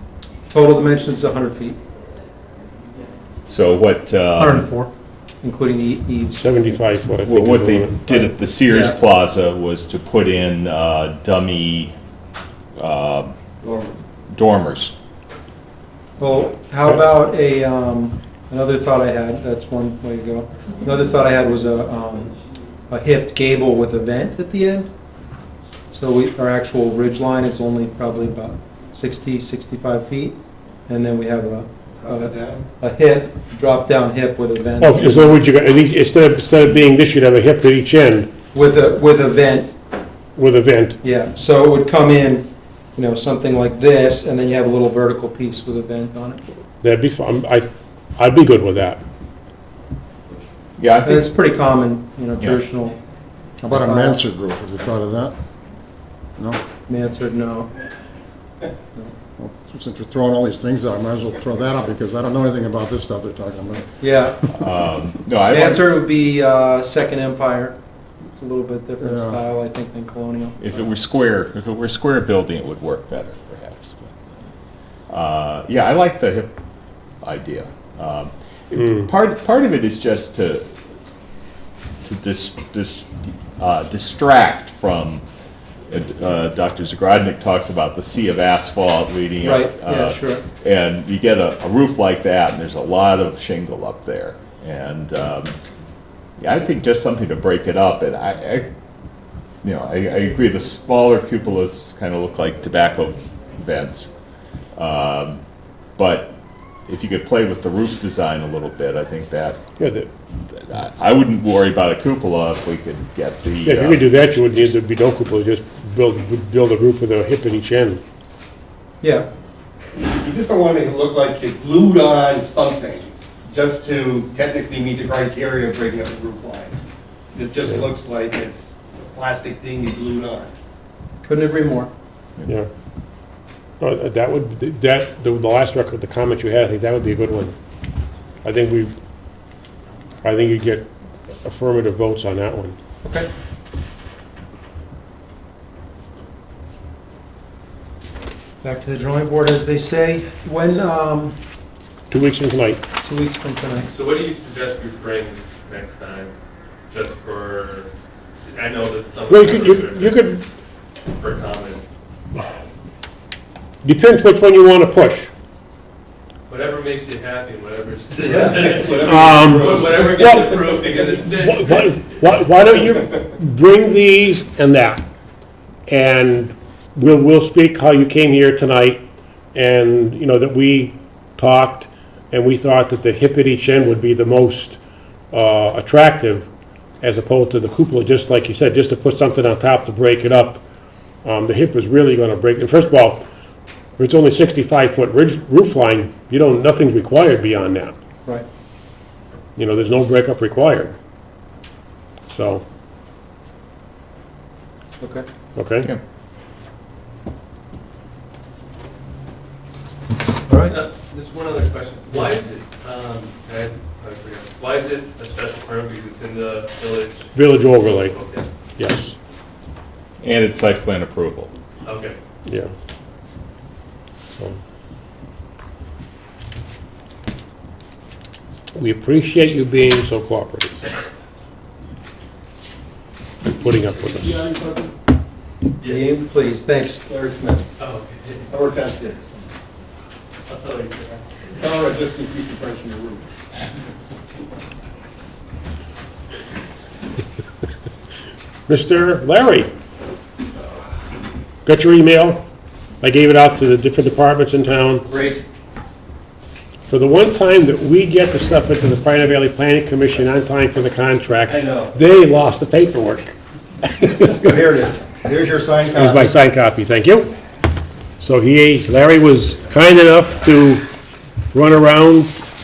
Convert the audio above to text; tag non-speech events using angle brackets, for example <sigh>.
Total dimensions, 100 feet, So what, um, 104, including the E, eaves. Seventy-five foot, I think. Well, what is they the limit. did at the Sears Yeah. Plaza was to put in uh, dummy uh, dormers. Well, how about a, um, another thought I had, that's one way to go. Another thought I had was a, um, a hipped gable with a vent at the end. So we, our actual ridge line is only probably about 60, 65 feet. And then we have a, a- a hip, drop-down hip with a Oh, vent, as long as you got, and each- instead of, instead of being this, you'd have a hip at each end with a, with a vent with a vent. Yeah, so it would come in, you know, something like this, and then you have a little vertical piece with a vent on it. That'd be fun, I, I'd be good with that. Yeah, I And it's think, pretty common, you know, Yeah. traditional. How about a style. mansard roof, have you thought of that? No? Mansard, <laughs> no. Well, Since we're throwing all these things out, I might as well throw that out, because I don't know anything about this stuff they're talking about. Yeah, um, no, I wonder mansard would be uh, Second Empire. It's a little bit different Yeah. style, I think, than colonial. if it were square, if it were square building, it would work better perhaps. but, uh, Yeah, I like the hip idea. Um, Mm. Part, part of it is just to, to dis, dis, uh, distract from, uh, Dr. Zagradnik talks about the sea of asphalt leading up. Right, yeah, uh, sure. And you get a, a roof like that, and there's a lot of shingle up there. And, um, yeah, I think just something to break it up, and I, I, you know, I, I agree, the smaller cupolas kind of look like tobacco vents. Um, But if you could play with the roof design a little bit, I think that, Yeah, that, I, I wouldn't worry about a cupola if we could get the. yeah, if you uh, could do that, you would need, there'd be no cupola, just build, build a roof with a hip at each end. Yeah, You just don't want it to look like you glued on something just to technically meet the criteria of breaking up the roof line. It just looks like it's a plastic thing you glued on. couldn't agree more. Yeah. No, th- That would, that, the the last record, the comment you had, I think that would be a good one. I think we, I think you'd get affirmative votes on that one. Okay. Back to the drawing board, as they say. When, um, Two weeks from tonight. two weeks from tonight? So what do you suggest we bring next time, just for, I know there's some. Well, you could, you- you could, For comments, depends which one you want to push. whatever makes you happy, <laughs> whatever's, Um, Well- whatever gets approved, because it's why, been. why, why don't you bring these and that? And we'll, we'll speak how you came here tonight and, you know, that we talked and we thought that the hip at each end would be the most, uh, attractive as opposed to the cupola, just like you said, just to put something on top to break it up. Um, the hip is really gonna break, and first of all, if it's only sixty-five foot ridge, roof line, you don't, nothing's required beyond that. Right. You know, there's no breakup required. So, Okay. okay? yeah. All right. Uh, Just one other question, why is it, um, and I, I forgot, why is it a special permit, because it's in the village? Village overlay, Okay, yes, And it's site plan approval. okay. yeah. So. We appreciate you being so cooperative. and Putting up with You know us. what I'm talking? Name, please, thanks. Larry Smith, Oh, okay, <laughs> I work downstairs. I thought you said. Tell her I just increased the price on your roof. Mr. Larry, got your email? I gave it out to the different departments in town. Great. For the one time that we get the stuff into the Pioneer Valley Planning Commission on time for the contract. I know. They lost the <laughs> paperwork. Here it is. Here's your sign Here's my copy. signed copy, thank you. So he, Larry was kind enough to run around